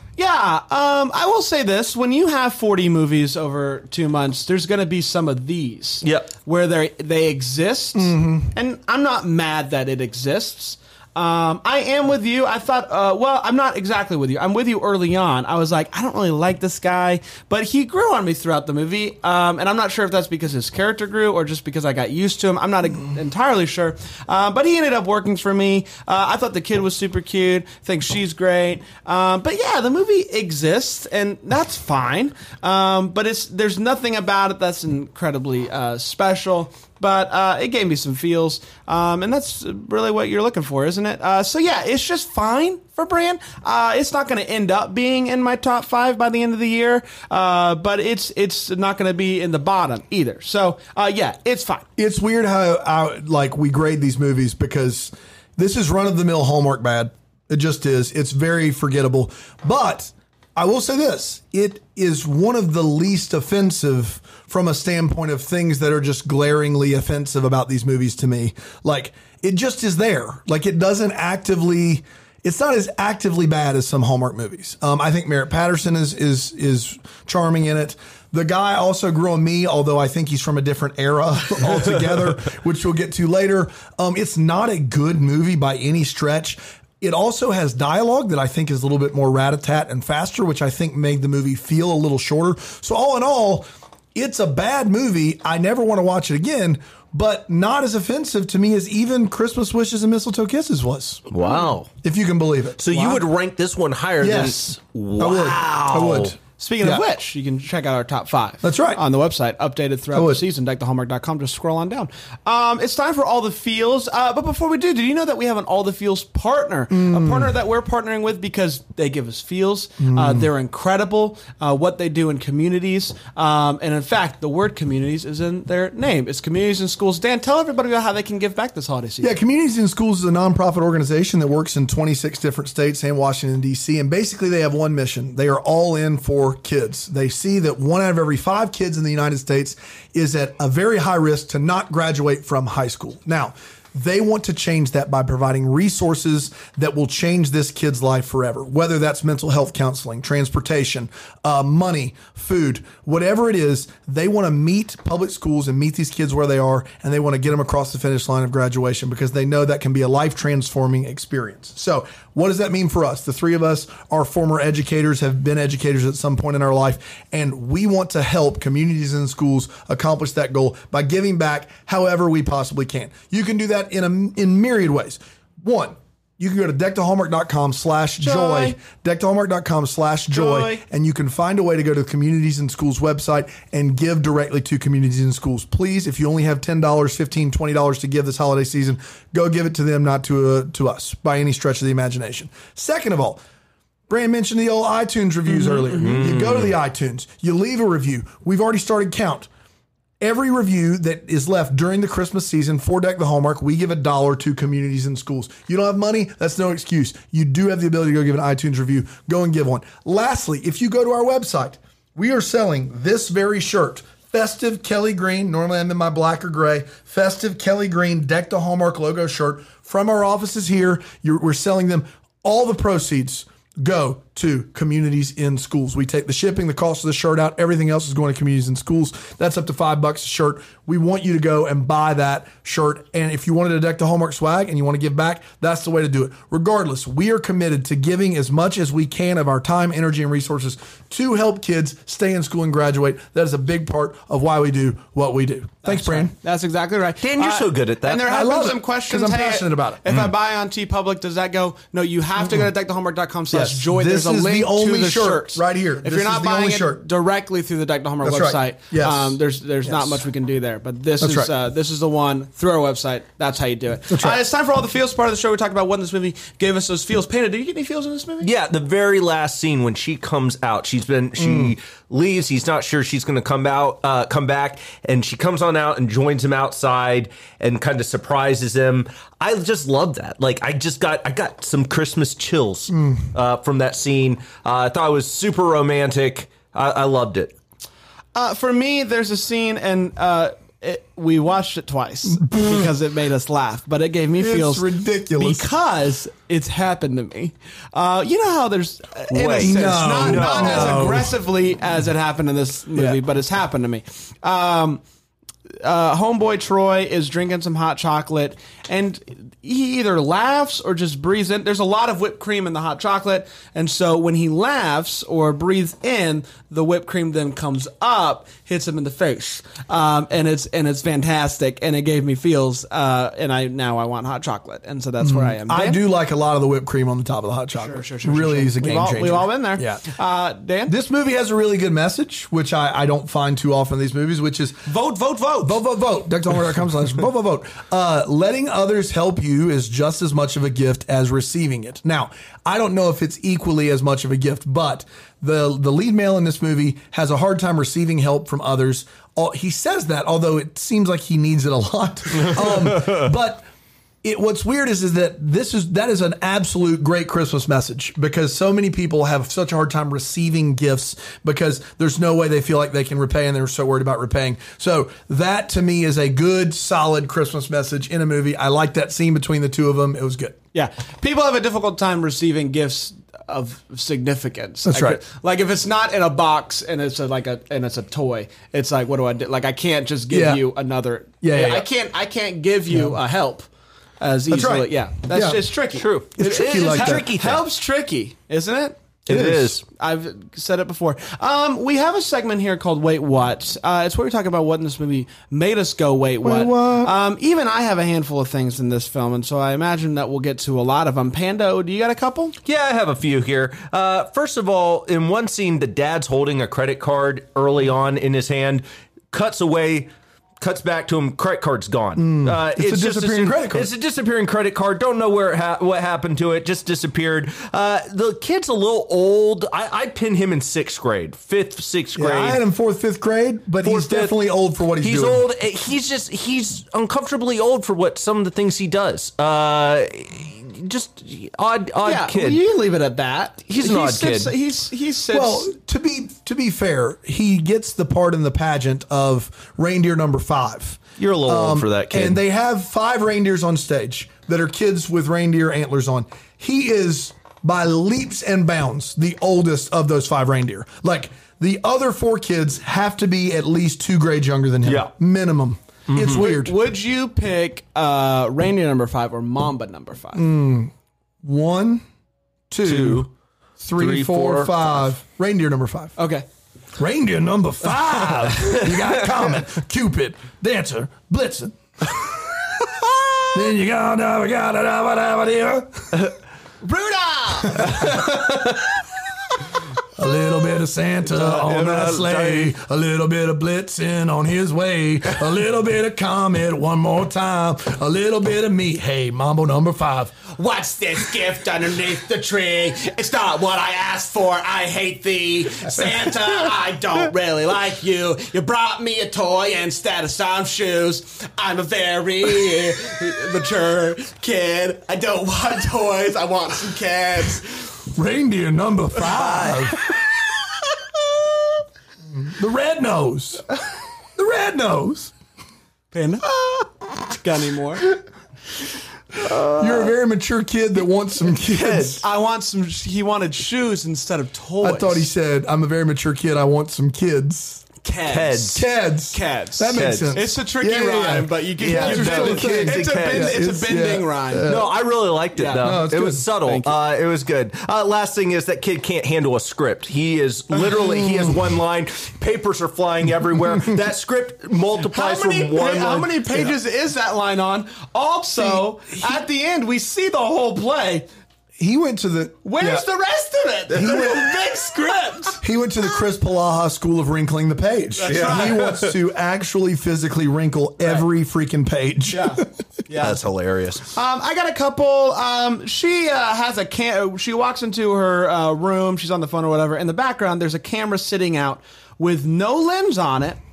Yeah, um, I will say this: when you have forty movies over two months, there's going to be some of these, Yep. where they they exist, and I'm not mad that it exists. Um, I am with you. I thought, uh, well, I'm not exactly with you. I'm with you early on. I was like, I don't really like this guy, but he grew on me throughout the movie, um, and I'm not sure if that's because his character grew or just because I got used to him. I'm not e-, entirely sure, uh, but he ended up working for me. Uh, I thought the kid was super cute. Think she's great. Um, but yeah, the movie exists, and that's fine. Um, but it's there's nothing about it that's incredibly uh, special. But uh, it gave me some feels, um, and that's really what you're looking for, isn't it? Uh, so yeah, it's just fine for Brand. Uh, it's not going to end up being in my top five by the end of the year, uh, but it's it's not going to be in the bottom either. So uh, yeah, it's fine. it's weird how I, like we grade these movies because this is run of the mill Hallmark bad. It just is. It's very forgettable. But I will say this: it is one of the least offensive from a standpoint of things that are just glaringly offensive about these movies to me. Like it just is there. Like it doesn't actively. It's not as actively bad as some Hallmark movies. Um, I think Merritt Patterson is is is charming in it. The guy also grew on me, although I think he's from a different era altogether, which we'll get to later. Um, it's not a good movie by any stretch. It also has dialogue that I think is a little bit more rat a tat and faster, which I think made the movie feel a little shorter. So, all in all, it's a bad movie. I never want to watch it again, but not as offensive to me as even Christmas Wishes and Mistletoe Kisses was, Wow. if you can believe it. So you would rank this one higher Yes. than I would. I would. Speaking Yeah. of which, you can check out our top five. That's right. Oh, On the website, updated throughout the would. season, deckthehallmark.com. Just scroll on down. Um, it's time for All the Feels. Uh, but before we do, did you know that we have an All the Feels partner? Mm. A partner that we're partnering with because they give us feels. Uh, Mm. they're incredible, uh, what they do in communities. Um, and in fact, the word communities is in their name. It's Communities and Schools. Dan, tell everybody about how they can give back this holiday season. Yeah, Communities in Schools is a nonprofit organization that works in 26 different states and Washington, D.C. And basically, they have one mission. They are all in for kids. They see that one out of every five kids in the United States is at a very high risk to not graduate from high school. Now, they want to change that by providing resources that will change this kid's life forever, whether that's mental health counseling, transportation, uh, money, food, whatever it is. They want to meet public schools and meet these kids where they are, and they want to get them across the finish line of graduation because they know that can be a life transforming experience. So, what does that mean for us? The three of us are former educators, have been educators at some point in our life, and we want to help communities and schools accomplish that goal by giving back however we possibly can. You can do that in a, in myriad ways. One, you can go to decktohallmark.com slash Joy. joy, decktohallmark.com slash joy, Joy. and you can find a way to go to the Communities and Schools website and give directly to Communities and Schools. Please, if you only have $10, $15, $20 to give this holiday season, go give it to them, not to, uh, to us by any stretch of the imagination. Second of all, Brand mentioned the old iTunes reviews earlier. You go to the iTunes, you leave a review. We've already started count. Every review that is left during the Christmas season for Deck the Hallmark, we give a dollar to communities and schools. You don't have money, that's no excuse. You do have the ability to go give an iTunes review. Go and give one. Lastly, if you go to our website, we are selling this very shirt. Festive Kelly Green, normally I'm in my black or gray. Festive Kelly Green Deck the Hallmark logo shirt from our offices here. You're, we're selling them. All the proceeds go to communities in schools. We take the shipping, the cost of the shirt out, everything else is going to communities in schools. That's up to five bucks a shirt. We want you to go and buy that shirt. And if you wanted to deck the Hallmark swag and you want to give back, that's the way to do it. Regardless, we are committed to giving as much as we can of our time, energy, and resources to help kids stay in school and graduate. That is a big part of why we do what we do. Thanks, Bran. That's exactly right. Uh, Dan, you're so good at that. And there I have love been it, some 'cause questions. I'm hey, passionate about it. Mm-hmm. If I buy on T Public, does that go? No, you have to go to deckthehallmark.com slash Yes. joy. This There's a is the link only to the shirt shirts. right here. If This you're is not the only buying shirt. it directly through the Deck the Hallmark That's website, right. Yes. um, there's there's not Yes. much we can do there. But this That's is right. uh, this is the one through our website. That's how you do it. right. Uh, it's time for all the feels part of the show. We talked about what this movie gave us those feels. Panda, did you get any feels in this movie? Yeah, the very last scene when she comes out, she's been she leaves. He's not sure she's going to come out, uh, come back, and she comes on out and joins him outside and kind of surprises him. I just love that. Like I just got I got some Christmas chills uh, from that scene. Uh, I thought it was super romantic. I, I loved it. Uh, for me, there's a scene, and uh, it, we watched it twice because it made us laugh, but it gave me It's feels ridiculous. because it's happened to me. Uh, you know how there's uh, in a Wait. sense, No, not, not no. as aggressively as it happened in this movie, Yeah. but it's happened to me. Um, uh, homeboy Troy is drinking some hot chocolate, and he either laughs or just breathes in. There's a lot of whipped cream in the hot chocolate, and so when he laughs or breathes in, the whipped cream then comes up, hits him in the face, um, and it's and it's fantastic, and it gave me feels, uh, and I now I want hot chocolate, and so that's where I am. Mm-hmm. I Dan? do like a lot of the whipped cream on the top of the hot chocolate. sure, sure, really sure, is a We've game all, changer. we've all been there. Yeah. Uh, Dan, This movie has a really good message, which I, I don't find too often in these movies, which is vote, vote, vote. vote, vote, vote. DuckTalker.com slash vote, vote, vote. Uh, letting others help you is just as much of a gift as receiving it. Now, I don't know if it's equally as much of a gift, but the, the lead male in this movie has a hard time receiving help from others. Al- He says that, although it seems like he needs it a lot. Um, but it what's weird is is that this is that is an absolute great Christmas message because so many people have such a hard time receiving gifts because there's no way they feel like they can repay and they're so worried about repaying. So that to me is a good solid Christmas message in a movie. I like that scene between the two of them. It was good. Yeah, people have a difficult time receiving gifts of significance. That's I right. could- like if it's not in a box and it's a, like a and it's a toy, it's like what do I do? Like I can't just give Yeah. you another. Yeah, yeah, yeah. I can't. I can't give you a help. as That's easily. right. Yeah, that's Yeah. it's tricky. True. It's It- tricky it is like that. tricky. Helps tricky, isn't it? It is. I've said it before. Um, we have a segment here called "Wait What." Uh, it's where we talk about what in this movie made us go "Wait What." what? Um, even I have a handful of things in this film, and so I imagine that we'll get to a lot of them. Pando, do you got a couple? Yeah, I have a few here. Uh, first of all, in one scene, the dad's holding a credit card early on in his hand, cuts away, cuts back to him. Credit card's gone. Uh, it's, Hmm. a just disappearing credit card. It's a disappearing credit card. Don't know where it ha- what happened to it. Just disappeared. Uh, the kid's a little old. I, I pin him in sixth grade, fifth, sixth grade. I had him fourth, fifth grade, but Fourth, he's fifth. definitely old for what he's, He's doing. old. Uh, He's just he's uncomfortably old for what some of the things he does. Uh, just odd, odd kid. well, you can leave it at that. He's an he odd sits, kid. He's he sits. Well, to be to be fair, he gets the part in the pageant of reindeer number five. Um, You're a little old for that kid. And they have five reindeers on stage that are kids with reindeer antlers on. He is by leaps and bounds the oldest of those five reindeer. Like the other four kids have to be at least two grades younger than him. Yeah. Mm-hmm. Minimum. It's weird. would you pick uh, Reindeer number five or Mamba number five? Mm. One, two, Two, three, three, four, five. four, Reindeer number five. Okay. Reindeer number five. you got Comet, Cupid, Dancer, Blitzen. then you got uh, got it, uh, whatever, dear. Rudolph. a little bit of Santa on that sleigh, a little bit of Blitzen on his way, a little bit of Comet one more time, a little bit of me. Hey, Mambo number five. What's this gift underneath the tree? It's not what I asked for. I hate thee. Santa, I don't really like you. You brought me a toy instead of some shoes. I'm a very mature kid. I don't want toys. I want some kids. Reindeer number five. the red nose. The red nose. Panda? Got any more? You're a very mature kid that wants some kids. I want some. He wanted shoes instead of toys. I thought he said, I'm a very mature kid. I want some kids. Heads. Kids. Kids. That makes Kids. sense. It's a tricky Yeah, yeah, yeah. rhyme, but you can. Yeah, you it's know, really it's, kids and a, bend, cats. it's, It's- a bending yeah. rhyme. No, I really liked it Uh, Yeah. though. No, it it's was good. subtle. Thank you. Uh, it was good. Uh, last thing is that kid can't handle a script. He is literally he has one line. Papers are flying everywhere. that script multiplies How many, from one. pa- how line- many pages is that line on? Also, at the end, we see the whole play. He went to the. Where's yeah. the rest of it? The big script. He went to the Chris Palaha School of Wrinkling the Page. right. He wants to actually physically wrinkle every freaking page. yeah. That's hilarious. Um, I got a couple. Um, she uh, has a cam. She walks into her uh, room. She's on the phone or whatever. In the background, there's a camera sitting out with no lens on it